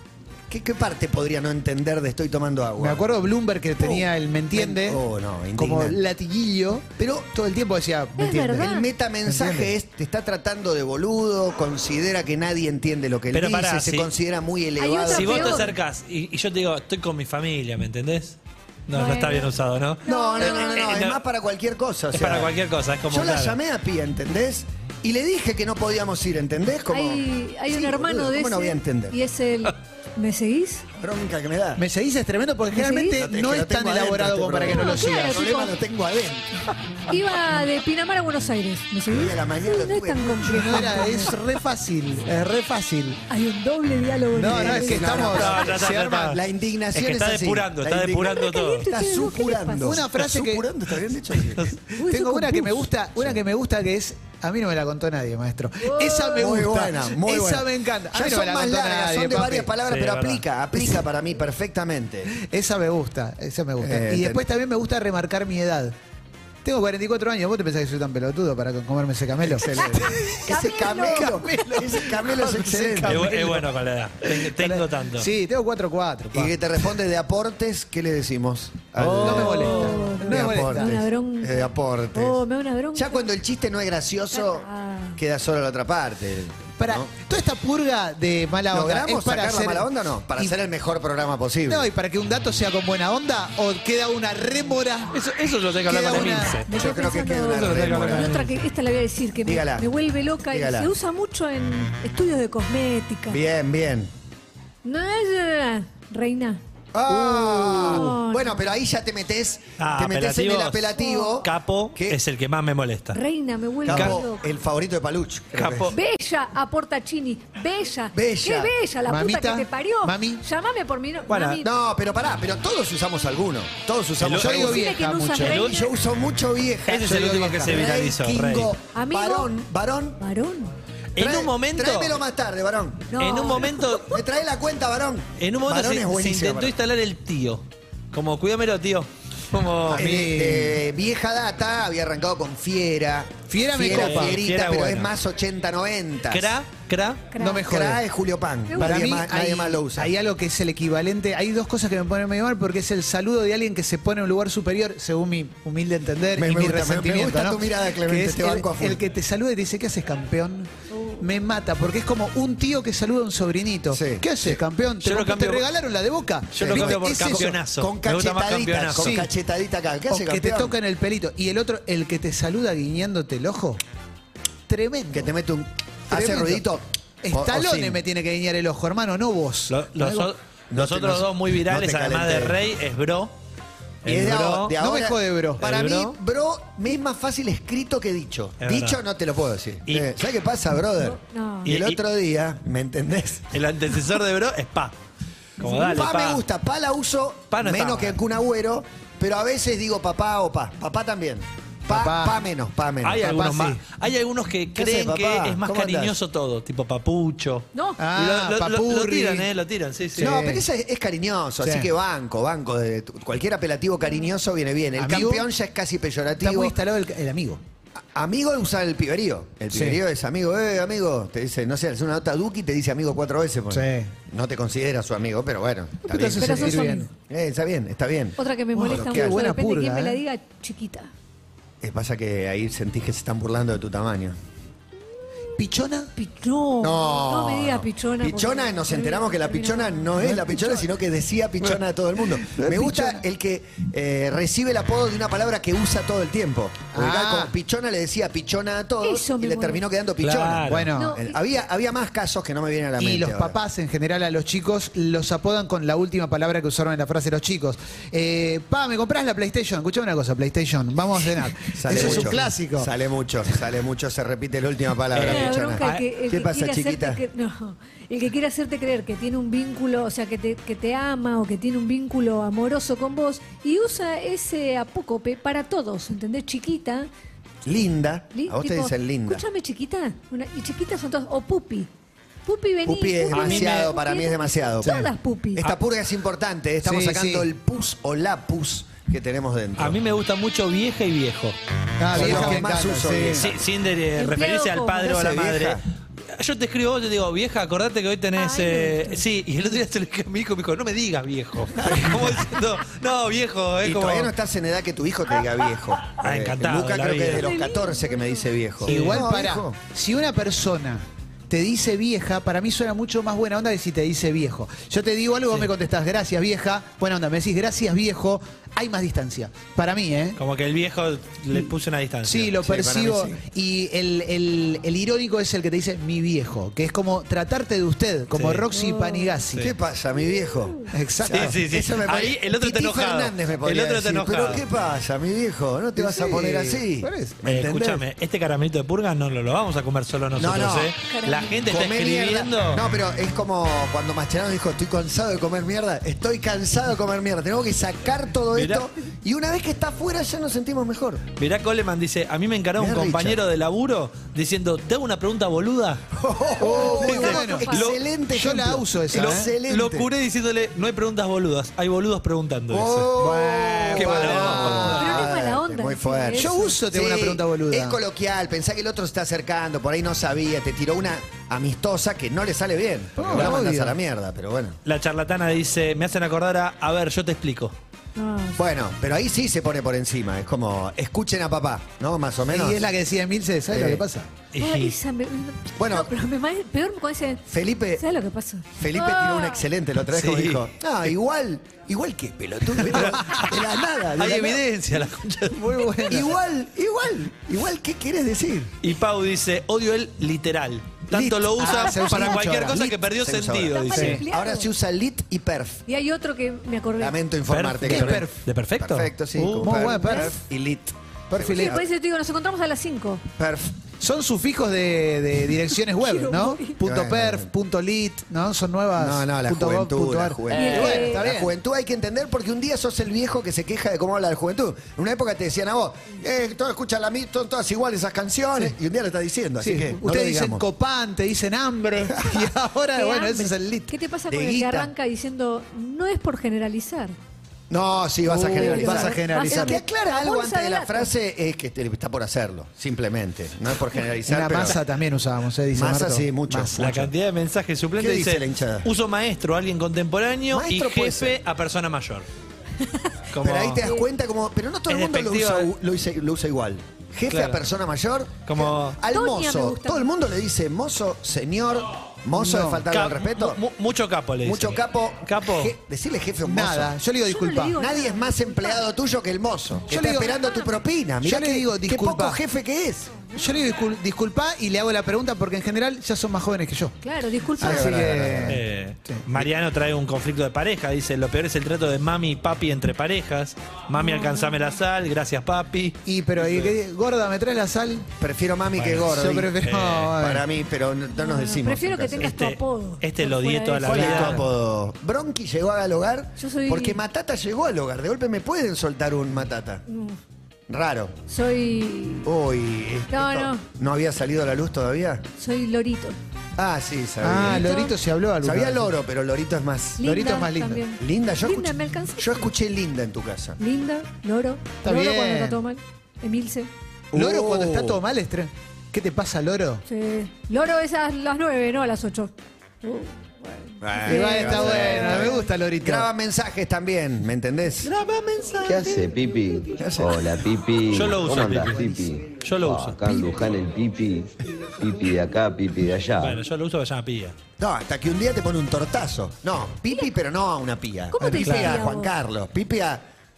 ¿qué, qué parte podría no entender de estoy tomando agua? Me acuerdo Bloomberg que tenía Oh, el me entiende men- oh, no, como indignante. latiguillo, pero todo el tiempo decía, me Es entiende. verdad. El metamensaje ¿Entiendes? es, te está tratando de boludo, considera que nadie entiende lo que él Pero dice, pará, se si- considera muy otra elevado. Si Está vos te peor. acercás y, y yo te digo, estoy con mi familia, ¿me entendés? No, Bueno. no está bien usado, ¿no? No, no, no, no, no, Eh, eh, es no. más para cualquier cosa. o Es sea, para cualquier cosa, es como Yo la claro. llamé a Pía, ¿entendés? Y le dije que no podíamos ir, ¿entendés? Como, hay hay sí, un hermano boludo, de ¿Cómo ese no voy a entender? y es el, ¿me seguís? Bronca que me da. Me seguís es tremendo porque ¿Me generalmente seguís? no es tan elaborado como para que no lo No, claro, sigas. El problema tipo- lo tengo adentro. Iba de Pinamar a Buenos Aires, ¿me Hoy seguís? a la mañana Sí, no es tuve tan mucho Pero no complicado. era, es re fácil, es re fácil. Hay un doble diálogo. No, entre no, es que ellos. No, no, estamos. No, ya está, se ya arma está. la indignación es que es está así. depurando, La está depurando todo. Ustedes Está dos, ¿qué les supurando. pasa? Una frase Está que- supurando, está bien dicho. Uy, Tengo soy una que me confuso. gusta, una que me gusta que es. A mí no me la contó nadie, maestro. Esa me Muy gusta. buena, muy esa buena. me encanta. A Ya mí no me son la más contó largas, nadie, son de papi. varias palabras, Sí, pero es verdad. aplica, aplica para mí perfectamente. Esa me gusta, esa me gusta. Eh, y te- después también me gusta remarcar mi edad. Tengo 44 años, ¿vos te pensás que soy tan pelotudo para comerme ese camelo? Ese camelo, ese camelo es Es, excelente. bu- es bueno con la edad. Ten- Tengo tanto. Sí, tengo 4-4. Y que te responde de aportes, ¿qué le decimos? Al- No me molesta. No de me molesta. aportes. Oh, Me da bronca. Eh, de aportes. Oh, me da una bronca. Ya cuando el chiste no es gracioso, Ah. queda solo la otra parte. Para, ¿no? toda esta purga de mala onda. ¿Logramos es para sacar hacer- la mala onda o no? Para y- hacer el mejor programa posible. No, y para que un dato sea con buena onda o queda una rémora. Eso, eso lo tengo que hablar Queda con una- Emilce. Me Yo quedé creo que pensando- queda una rémora. Y otra que esta la voy a decir que me, Dígala. me vuelve loca Dígala. y se usa mucho en estudios de cosmética. Bien, bien. No, no, no, no, no. reina. Ah, no. Bueno, pero ahí ya te metes, Ah, te metes en el apelativos. apelativo. Capo que- es el que más me molesta. Reina, me vuelve Capo, loca. el favorito de Paluch. creo que Capo. Bella a Portachini, bella. Bella. Qué bella, la puta Mamita, que te parió. mami. Llamame por mi nombre. Bueno, es. No, pero pará, pero todos usamos alguno. Todos usamos El- alguno. Decime vieja que no usas mucho. reina. Yo uso mucho vieja. Ese es yo el digo último vieja. que se viralizó, Rey, Rey. Kingo, Amigo. Varón, varón. Varón. En Trae- un momento. Tráemelo más tarde, varón. No. En un momento. Me trae la cuenta, varón. En un momento Varón se, es se buenísimo, intentó varón. instalar el tío. Como, cuídamelo, tío. Como. Eh, eh, vieja data había arrancado con Fiera. Fiera me copa. Fierita, Fiera pero bueno. es más 80-90. Cra, cra. No me jode. Cra es Julio Pan. Me gusta. Para Nadie, mí más, nadie hay, más lo usa. hay algo que es el equivalente. Hay dos cosas que me ponen medio mal porque es el saludo de alguien que se pone en un lugar superior, según mi humilde entender Me- y me gusta, mi me- me resentimiento. gusta ¿no? tu mirada, Clemente, Que es te el- banco a full. el, que te saluda y te dice, ¿qué haces, campeón? Me mata porque es como un tío que saluda a un sobrinito. Sí. ¿Qué haces, campeón? ¿Te, Yo lo te cambio- regalaron la de boca? Yo lo ¿Viste? cambio por Es eso. campeonazo. Con Me gusta más cachetadita, campeonazo. con Sí. cachetadita acá. ¿Qué O hace, que te campeón? tocan el pelito. Y el otro, el que te saluda guiñándote el ojo. Tremendo. Que te mete un... Hace Tremendo. ruidito. O- o Estalone sin. me tiene que guiñar el ojo, hermano, no vos. Lo- los Algo- o- los no te- otros no- dos muy no te virales, además de calentes. Rey, es Bro. Y El es de bro. ahora- de No me ahora- jode, bro. Para El mí, bro. bro, me es más fácil escrito que dicho. Es dicho verdad. no te lo puedo decir. Y- Eh, ¿Sabes qué pasa, brother? No, no. Y el Y- y- otro día, ¿me entendés? El antecesor de Bro es Pa. Como dale, pa, pa. me gusta, pa la uso Pa no está menos que mal. Kun Agüero, pero a veces digo papá o pa. Papá también. Pa, Papá. pa menos, pa menos. Hay Papá, algunos, sí. más, hay algunos que ¿Qué creen haces, papá? que es más ¿Cómo andás? cariñoso todo, tipo papucho. No. Ah, Y lo, lo- lo- lo papurri. tiran, ¿eh? Lo tiran, sí, sí. No, Sí. pero ese es, es cariñoso, Sí. así que banco, banco. de- tu- cualquier apelativo cariñoso viene bien. El Amigo. campeón ya es casi Está peyorativo. muy instalado el, el amigo. A- Amigo es usar el piberío. El Sí. piberío es amigo, eh, amigo. Te dice, no sé, es una nota Duki te dice amigo cuatro veces. ponele. Sí. No te considera su amigo, pero bueno. Está Pero bien. sos Pero sos sentir amigo. Eh, está bien, está bien. Otra que me Bueno, molesta qué mucho, buena depende de quién purga, me la ¿eh? diga, chiquita. Eh, pasa que ahí sentís que se están burlando de tu tamaño. ¿Pichona? Pichón. No, No me digas pichona. porque- Pichona, nos enteramos que la pichona no es la pichona, sino que decía pichona a todo el mundo. Me gusta el que eh, recibe el apodo de una palabra que usa todo el tiempo. Porque acá Ah. con pichona le decía pichona a todos Eso y me le molesta. terminó quedando pichona. Claro. Bueno. No, Eh, Había, había más casos que no me vienen a la mente. Y los ahora. papás en general a los chicos los apodan con la última palabra que usaron en la frase los chicos. Eh, pa, ¿me comprás la PlayStation? Escuchame una cosa, PlayStation, vamos a cenar. Eso Sale es un mucho. clásico. Sale mucho, sale mucho, se repite la última palabra. Tiene la pichona. bronca el que, el ¿Qué que pasa, quiere hacerte chiquita? cre- no, el que quiere hacerte creer que tiene un vínculo, o sea, que te, que te ama o que tiene un vínculo amoroso con vos y usa ese apócope para todos, ¿entendés? Chiquita. Linda. li- a vos te tipo, dicen linda. Escúchame, chiquita. Una- y chiquitas son todas. O pupi. Pupi, vení. Pupi es vení, demasiado, pupi, para mí es pupi. demasiado. Todas pupi. Esta purga es importante, eh. estamos Sí, sacando sí. el pus o la pus que tenemos dentro. A mí me gusta mucho vieja y viejo. Ah, Son vieja los me que más encanta, uso, sí. vieja. Sí, sin de- Empleado referirse al como. padre o a la Ese madre. vieja. Yo te escribo, vos te digo, vieja, acordate que hoy tenés. Ay, me eh, gusta. sí, y el otro día se lo dije a mi hijo, me dijo, no me digas viejo. como diciendo, no, viejo, es Y como. todavía no estás en edad que tu hijo te diga viejo. Ah, encantado Luca de la creo que vida. desde los 14 que me dice viejo. Sí. Igual No, para, viejo. si una persona te dice vieja, para mí suena mucho más buena onda que si te dice viejo. Yo te digo algo, vos me contestás gracias vieja, buena onda, me decís gracias viejo, hay más distancia. Para mí, ¿eh? Como que el viejo le puso una distancia. Eh, Sí, lo Mm. Sí, para mí percibo. sí. Y el, el- el irónico es el que te dice mi viejo, que es como tratarte de usted, como Sí. Roxy Uh, Panigasi. ¿Qué pasa, mi viejo? Exacto. Sí, sí. Eso me pare- Ahí el otro está Titi enojado. Fernández me podría El otro está decir, enojado. Pero ¿qué pasa, mi viejo? No te vas a Sí, poner así. por eso. ¿Me Eh, entendés? escúchame, este caramelito de purga no lo, lo vamos a comer solo nosotros, no. ¿eh? La gente está Comé mierda. escribiendo. No, pero es como cuando Mascherano dijo, estoy cansado de comer mierda. Estoy cansado de comer mierda. Tenemos que sacar todo Mirá. esto. Y una vez que está afuera ya nos sentimos mejor. Mirá, Coleman dice, a mí me encaró un Mirá, compañero Richard. de laburo diciendo, ¿te hago una pregunta boluda? Oh, Oh, muy Bueno, bueno. Excelente. Yo la ejemplo. uso esa, Lo, ¿eh? Excelente. lo curé diciéndole, no hay preguntas boludas, hay boludos preguntando. dice. Oh, Bueno, Qué mala pará. onda. Pero no es mala onda. Muy fuerte. Yo uso, te hago una pregunta boluda. Es coloquial, pensá que el otro se está acercando, por ahí no sabía, te tiró una amistosa que no le sale bien. porque Oh, la mandas obvio. a la mierda, pero bueno. La charlatana dice, me hacen acordar a, a ver, yo te explico. No, Bueno, pero ahí sí se pone por encima. Es como, escuchen a papá, ¿no? Más o menos. Y es la que decía Emilce, ¿sabes Sí. lo que pasa? Ah, Y- esa me- Bueno. No, pero me ma- peor con ese. Felipe, ¿Sabes lo que pasó? Felipe Ah. tiró un excelente la otra vez Sí. como dijo. Ah, igual, igual que pelotudo. ¿viste? De la nada. de hay la evidencia, la concha de- Muy nada. bueno. Igual, igual, igual, ¿qué quieres decir? Y Pau dice, odio el literal. Tanto Lit. lo Ah, se usa usa para mucho cualquier ahora. cosa Lit que perdió se usa sentido, ahora. Está dice. mal empleado. Ahora se usa lit y perf. Y hay otro que me acordé. Lamento informarte. Perf. ¿Qué que- es perf? ¿De perfecto? Perfecto, sí. Uh, como muy bueno, perf. y lit. Perf y Sí, lit. pues. por eso te digo, nos encontramos a las 5. Perf. Son sufijos de, de direcciones web, Quiero ¿no? morir. Punto perf, punto lit, ¿no? Son nuevas. No, no, la punto gov, juventud, punto la ar. juventud. Y bueno, está La bien. juventud hay que entender porque un día sos el viejo que se queja de cómo habla la juventud. En una época te decían a vos, eh, todos escuchan la misma, son todas iguales esas canciones. Y un día lo estás diciendo, así Sí, que. no lo Ustedes dicen digamos. copante, dicen hambre. Y ahora, bueno, ese es el lit. ¿Qué te pasa De con el que guita. arranca diciendo, no es por generalizar? No, sí, vas a Uh, generalizar. vas a generalizar. Te aclara La algo bolsa antes de de la lata. frase, es que te- está por hacerlo, simplemente. No es por generalizar. La pero- masa también usábamos, ¿eh? Dice Masa Marto. sí, mucho. Masa. La Mucho. cantidad de mensajes suplentes ¿Qué dice dice, la hinchada? uso maestro, alguien contemporáneo Maestro y puede jefe a persona mayor. Como- Pero ahí te das cuenta como. Pero no todo el Es mundo lo usa, despectivo. lo usa- lo usa igual. Jefe Claro. a persona mayor. Como- Al Toña me mozo. gusta. Todo el mundo le dice mozo, señor. Mozo No. de faltar Cap- al respeto. mu- mucho capo le dice. Mucho capo. Capo. Je- decirle jefe a un mozo. Nada, yo le digo Yo no le disculpa. digo Nadie es más empleado tuyo que el mozo. Que Yo está le digo- esperando tu propina. Mirá Yo le qué- digo qué disculpa. poco jefe que es. Yo le digo discul- disculpa y le hago la pregunta porque en general ya son más jóvenes que yo. Claro, disculpa. Así Ah, verdad, verdad, que. Eh, Mariano trae un conflicto de pareja, dice, lo peor es el trato de mami y papi entre parejas. Mami, alcanzame la sal, gracias papi. Y pero, y que- gorda, ¿me traes la sal? Prefiero mami que gordo. Yo prefiero. eh, Para mí, pero no, no nos decimos. prefiero en que casa. tengas tu Este- apodo. este por lo odié fuera toda de la eso. ¿Cuál es tu vida. apodo? Bronqui llegó al hogar Yo soy- porque Matata llegó al hogar. De golpe me pueden soltar un Matata. Mm. Raro. Soy, Uy. No, esto- no. había salido a la luz todavía? soy Lorito. Ah, sí, sabía. Ah, Lorito se habló alguna sabía vez. Loro, pero Lorito es más... Lorito Linda es más linda. también. Linda, yo Linda, escuché, me alcanzaste. Yo escuché Linda en tu casa. Linda, Loro. Está Loro bien. cuando está todo mal. Emilce. Loro Oh. cuando está todo mal, estre- ¿qué te pasa, Loro? Sí. Loro es a las 9, no a las 8. Igual está bueno, me gusta Lorito. Graba mensajes también, ¿me entendés? ¿Qué hace, Pipi? Hola, Pipi. Yo lo uso, ¿Cómo andás, Pipi. Pipi? Yo lo Ah, uso. Acá en Luján el Pipi. Pipi de acá, Pipi de Ah. allá. Bueno, yo lo uso para llamar pilla. No, hasta que un día te pone un tortazo. No, pipi, pero no a una pía. ¿Cómo te pipi decía a vos? Juan Carlos, pipi a...